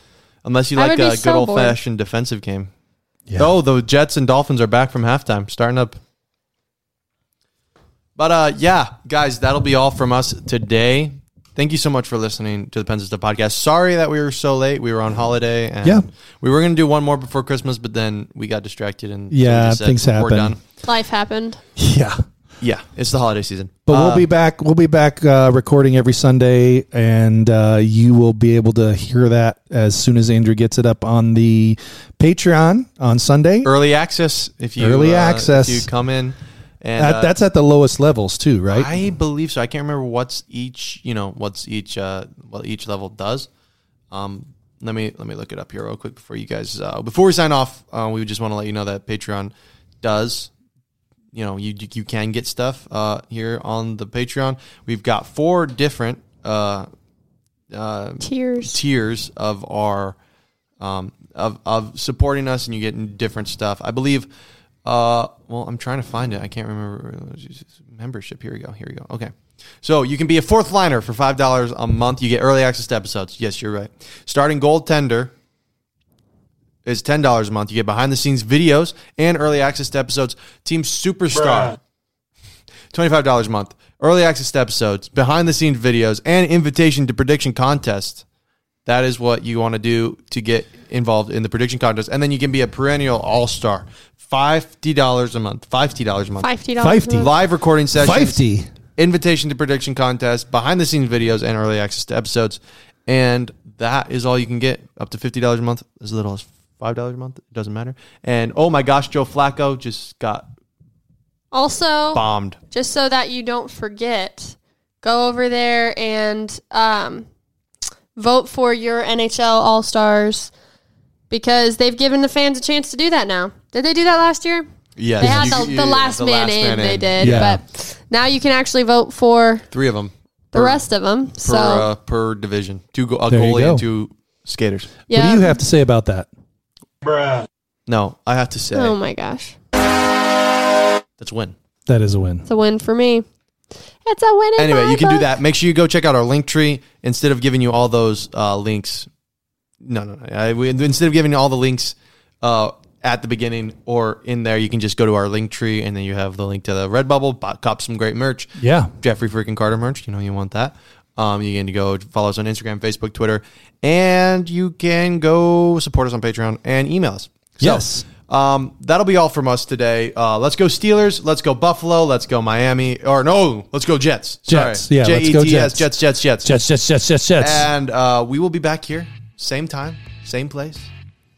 Unless you I like a would be good so bored. old fashioned defensive game. Yeah. Oh, the Jets and Dolphins are back from halftime, starting up. But uh, yeah, guys, that'll be all from us today. Thank you so much for listening to the Pens and Stuff podcast. Sorry that we were so late. We were on holiday, and Yeah. we were going to do one more before Christmas, but then we got distracted and so we Yeah, just said, things We're happen. done. Life happened. Yeah. Yeah, it's the holiday season. But Uh, we'll be back. We'll be back uh, recording every Sunday, and uh, you will be able to hear that as soon as Andrew gets it up on the Patreon on Sunday. early access if you Early uh, access. if you come in and At- uh, that's at the lowest levels too, right? I believe so. I can't remember what's each, you know, what's each, uh, what each level does. Um, let me let me look it up here real quick before you guys. Uh, before we sign off, uh, we just want to let you know that Patreon does, you know, you you can get stuff uh, here on the Patreon. We've got four different uh, uh, Tears. tiers of our um, of of supporting us, and you get different stuff. I believe. Uh, well, I'm trying to find it. I can't remember membership. Here we go. Here we go. Okay. So you can be a fourth liner for five dollars a month. You get early access to episodes. Yes, you're right. Starting goaltender is ten dollars a month. You get behind the scenes videos and early access to episodes. Team superstar. $25 a month, early access to episodes, behind the scenes videos, and invitation to prediction contests. That is what you want to do to get involved in the prediction contest, and then you can be a perennial all star. Fifty dollars a month. Fifty dollars a month. Fifty dollars. Fifty. Live recording sessions. 50. Invitation to prediction contest, behind the scenes videos, and early access to episodes. And that is all you can get. Up to fifty dollars a month. As little as five dollars a month. It doesn't matter. And oh my gosh, Joe Flacco just got Also, bombed. just so that you don't forget, go over there and um, vote for your NHL All Stars because they've given the fans a chance to do that now. Did they do that last year? Yes. They had You- the, you- the last man in. They did, Yeah. but now you can actually vote for Three of them the rest of them. per So uh, per division. Two go- a There you goalie go. and two skaters. yeah. What do you have to say about that? No, I have to say Oh my gosh, that's win. That is a win. it's a win for me. It's a win. in Anyway, my you can do book. that. Make sure you go check out our link tree instead of giving you all those uh, links. No, no, no. I, we, instead of giving you all the links uh, at the beginning or in there, you can just go to our link tree and then you have the link to the Redbubble. Buy, cop some great merch. Yeah. Jeffrey freaking Carter merch. You know you want that. Um, you can go follow us on Instagram, Facebook, Twitter, and you can go support us on Patreon and email us. So, Yes. Um, that'll be all from us today. Uh, let's go Steelers. Let's go Buffalo. Let's go Miami. Or no, let's go Jets. E Jets. Yeah, let's go J-E-T-S, Jets. Jets. Jets. Jets, Jets. Jets, Jets, Jets, Jets. And uh, we will be back here, same time, same place,